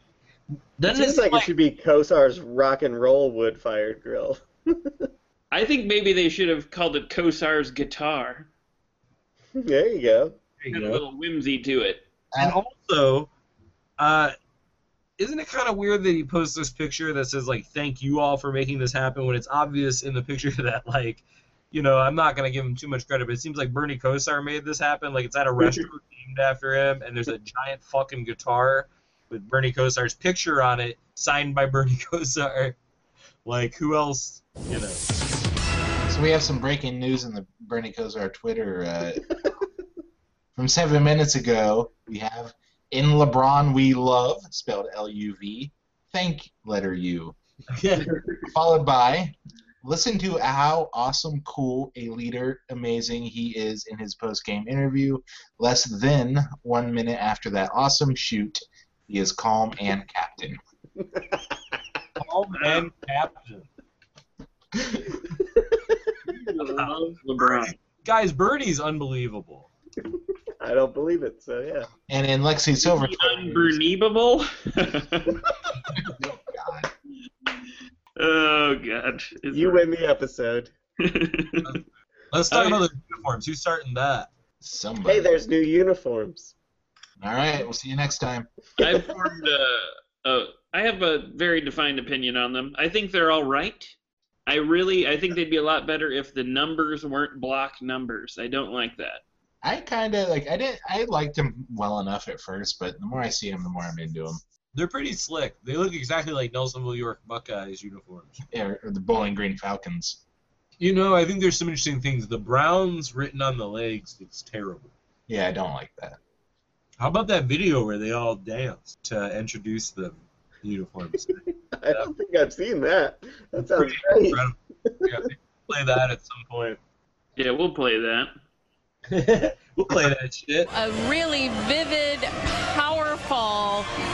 It seems like it should be Kosar's Rock and Roll Wood Fired Grill. I think maybe they should have called it Kosar's guitar. there you go. There you Had a go. little whimsy to it. And also, uh, isn't it kind of weird that he posts this picture that says like "Thank you all for making this happen" when it's obvious in the picture that like, you know, I'm not gonna give him too much credit, but it seems like Bernie Kosar made this happen. Like it's at a restaurant named after him, and there's a giant fucking guitar with Bernie Kosar's picture on it, signed by Bernie Kosar. Like who else? You know, So we have some breaking news in the Bernie Kosar Twitter. Uh, from seven minutes ago, we have in LeBron we love spelled L-U-V. Thank letter U. Followed by listen to how awesome, cool, a leader, amazing he is in his post-game interview. Less than one minute after that awesome shoot, he is calm and captain. all men captain. Love LeBron. Guys, Bernie's unbelievable. I don't believe it, so yeah. And in Lexi Silver, Unbelievable. God, oh God. Is You win the episode. it- Let's talk Oh, about the uniforms. Who's starting that? somebody. Hey, there's new uniforms. All right, we'll see you next time. I've formed a, a, I have a very defined opinion on them. I think they're all right. I really, I think they'd be a lot better if the numbers weren't block numbers. I don't like that. I kind of like I didn't I liked him well enough at first, but the more I see him, the more I'm into him. They're pretty slick. They look exactly like Nelsonville York Buckeyes uniforms. Or, or the Bowling Green Falcons. You know, I think there's some interesting things. The Browns written on the legs looks terrible. Yeah, I don't like that. How about that video where they all dance to introduce the uniforms? I don't think I've seen that. That sounds Pretty great. incredible. Yeah, we can play that at some point. Yeah, we'll play that. we'll play that shit. a really vivid, powerful